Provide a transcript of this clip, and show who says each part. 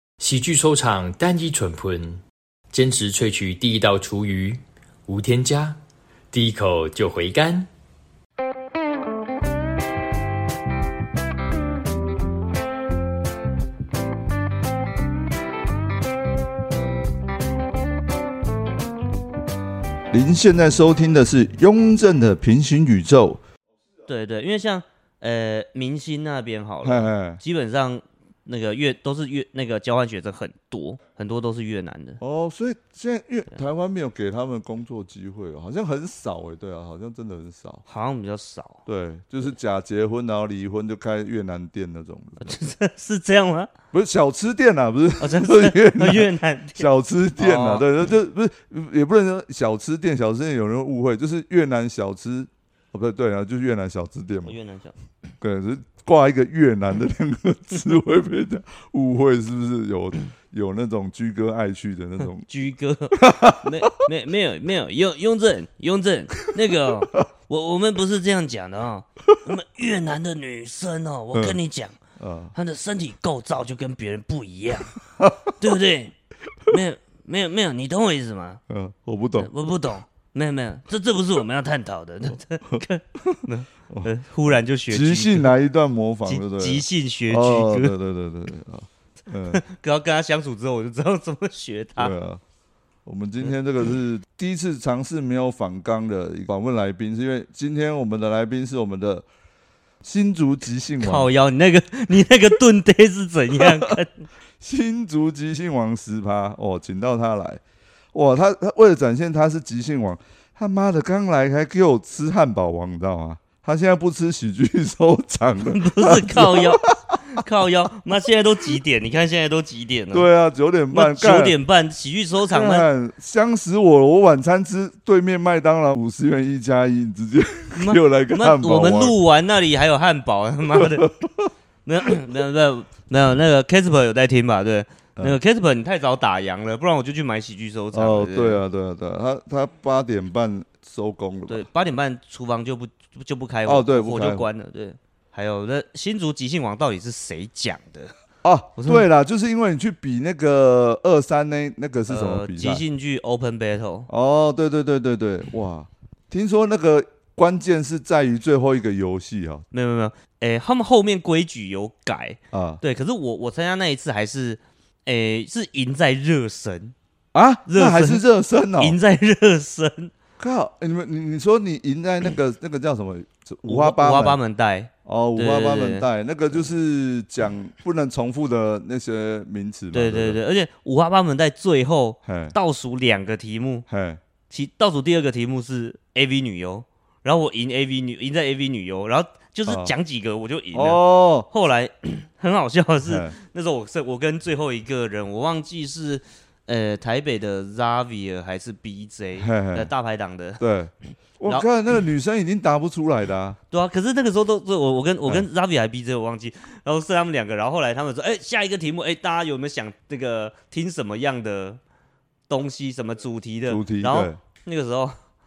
Speaker 1: 喜剧收藏单一纯烹，坚持萃取第一道厨余，无添加，第一口就回甘。
Speaker 2: 您现在收听的是雍正的平行宇宙，
Speaker 3: 对对，因为像呃明星那边好
Speaker 2: 嘿
Speaker 3: 了，
Speaker 2: 嘿，
Speaker 3: 基本上那个越都是越那个交换学生很多，很多都是越南的。
Speaker 2: 哦，所以现在越台湾没有给他们工作机会哦，好像很少哎，对啊，好像真的很少。
Speaker 3: 好像比较少，
Speaker 2: 对，就是假结婚然后离婚就开越南店那种 的，
Speaker 3: 是这样吗？
Speaker 2: 不是小吃店啊，不是
Speaker 3: 哦，真
Speaker 2: 越
Speaker 3: 是越
Speaker 2: 南
Speaker 3: 越 南店
Speaker 2: 小吃店啊，
Speaker 3: 哦
Speaker 2: 对，那就不是也不能说小吃店，小吃店有人误会，就是越南小吃，哦，不对，对啊，就是越南小吃店嘛
Speaker 3: 哦，越南小，
Speaker 2: 对，只是挂一个越南的两个字会被人家误会，是不是 有有那种居哥爱去的那种
Speaker 3: 居哥， 没没没有没有，雍雍正雍正那个哦、 我我们不是这样讲的哦，我们越南的女生
Speaker 2: 嗯
Speaker 3: 哦，我跟你讲，
Speaker 2: 啊？
Speaker 3: 她的身体构造就跟别人不一 样，对不对？没有没有没有，你懂我意思吗？
Speaker 2: 嗯、我不懂。哦
Speaker 3: 我不懂，没有没有，这这不是我们要探讨的。 这这 呃，忽然就学
Speaker 2: 即兴来一段模仿，
Speaker 3: 即
Speaker 2: 对不对？
Speaker 3: 即兴学居
Speaker 2: 哦，对
Speaker 3: 哥，
Speaker 2: 对对对对啊，嗯，
Speaker 3: 然后跟他相处之后，我就知道怎么学 他。
Speaker 2: 对啊。我们今天这个是第一次尝试没有反纲的访问来宾，是因为今天我们的来宾是我们的新竹即兴王
Speaker 3: 靠，腰，你那个你那个盾杯是怎样？
Speaker 2: 新竹即兴王十趴哦，请到他来，哇，他他为了展现他是即兴王，他妈的刚来还给我吃汉堡王，你知道吗？他现在不吃喜剧收场 了，
Speaker 3: 不是靠 腰，靠腰。妈，现在都几点？你看现在都几点了？
Speaker 2: 对啊，九点
Speaker 3: 妈，
Speaker 2: 半，干
Speaker 3: 九点半喜剧收场吗？
Speaker 2: 看，香死我了！我晚餐吃对面麦当劳五十元一加一，直接
Speaker 3: 妈
Speaker 2: 又来个
Speaker 3: 妈
Speaker 2: 汉，堡
Speaker 3: 我们
Speaker 2: 王
Speaker 3: 录完那里还有汉堡， 他妈的，没有没有没有没有那个 Casper 有在听吧？对，那个 Casper 你太早打烊了，不然我就去买喜剧收
Speaker 2: 嗯
Speaker 3: 藏。
Speaker 2: 哦，
Speaker 3: 对不
Speaker 2: 对啊，对啊，对啊，他他八点半收工了吧？
Speaker 3: 对，八点半厨房就不就不开火，
Speaker 2: 哦对不
Speaker 3: 火
Speaker 2: 开
Speaker 3: 就
Speaker 2: 火
Speaker 3: 关了。对，还有那新竹即兴网到底是谁讲的？
Speaker 2: 啊，
Speaker 3: 我说
Speaker 2: 对啦，就是因为你去比那个二三那那个是什么
Speaker 3: 呃
Speaker 2: 比赛
Speaker 3: 即？兴剧 Open Battle。
Speaker 2: 哦，对对对对对，哇！听说那个关键是在于最后一个游戏啊
Speaker 3: 没有没有没有，诶，他们后面规矩有改，
Speaker 2: 啊
Speaker 3: 对，可是我我参加那一次还是，诶，是赢在热身，
Speaker 2: 啊！
Speaker 3: 热
Speaker 2: 那还是
Speaker 3: 身
Speaker 2: 热身哦！
Speaker 3: 赢在热身，
Speaker 2: 靠，你们你你说你赢在那 个那个叫什么五花
Speaker 3: 五
Speaker 2: 八
Speaker 3: 花
Speaker 2: 门
Speaker 3: 八门带，
Speaker 2: 哦，五花八
Speaker 3: 对对
Speaker 2: 门
Speaker 3: 对
Speaker 2: 带那个就是讲不能重复的那些名词嘛。
Speaker 3: 对
Speaker 2: 对
Speaker 3: 对，对，而且五花八门在最后
Speaker 2: 嘿，
Speaker 3: 倒数两个题目，
Speaker 2: 嘿，
Speaker 3: 其倒数第二个题目是 A V 女优，然后我赢 A V 女，赢在 A V 女优，然后就是
Speaker 2: 哦
Speaker 3: 讲几个我就赢了。
Speaker 2: 哦，嗯
Speaker 3: 后来 很好笑的是，
Speaker 2: 嘿，
Speaker 3: 那时候我是我跟最后一个人，我忘记是呃台北的 Xavier 还是 B J
Speaker 2: 嘿嘿
Speaker 3: 呃大排档的，
Speaker 2: 对，我
Speaker 3: 然后
Speaker 2: 看那个女生已经答不出来的啊，
Speaker 3: 对啊。可是那个时候都都我我跟
Speaker 2: 嗯
Speaker 3: 我跟 Xavier 还 B J 我忘记，然后是他们两个，然后后来他们说，哎、下一个题目，哎、大家有没有想那个听什么样的东西，什么主题的？
Speaker 2: 主题
Speaker 3: 然后
Speaker 2: 对，嗯
Speaker 3: 那个时候，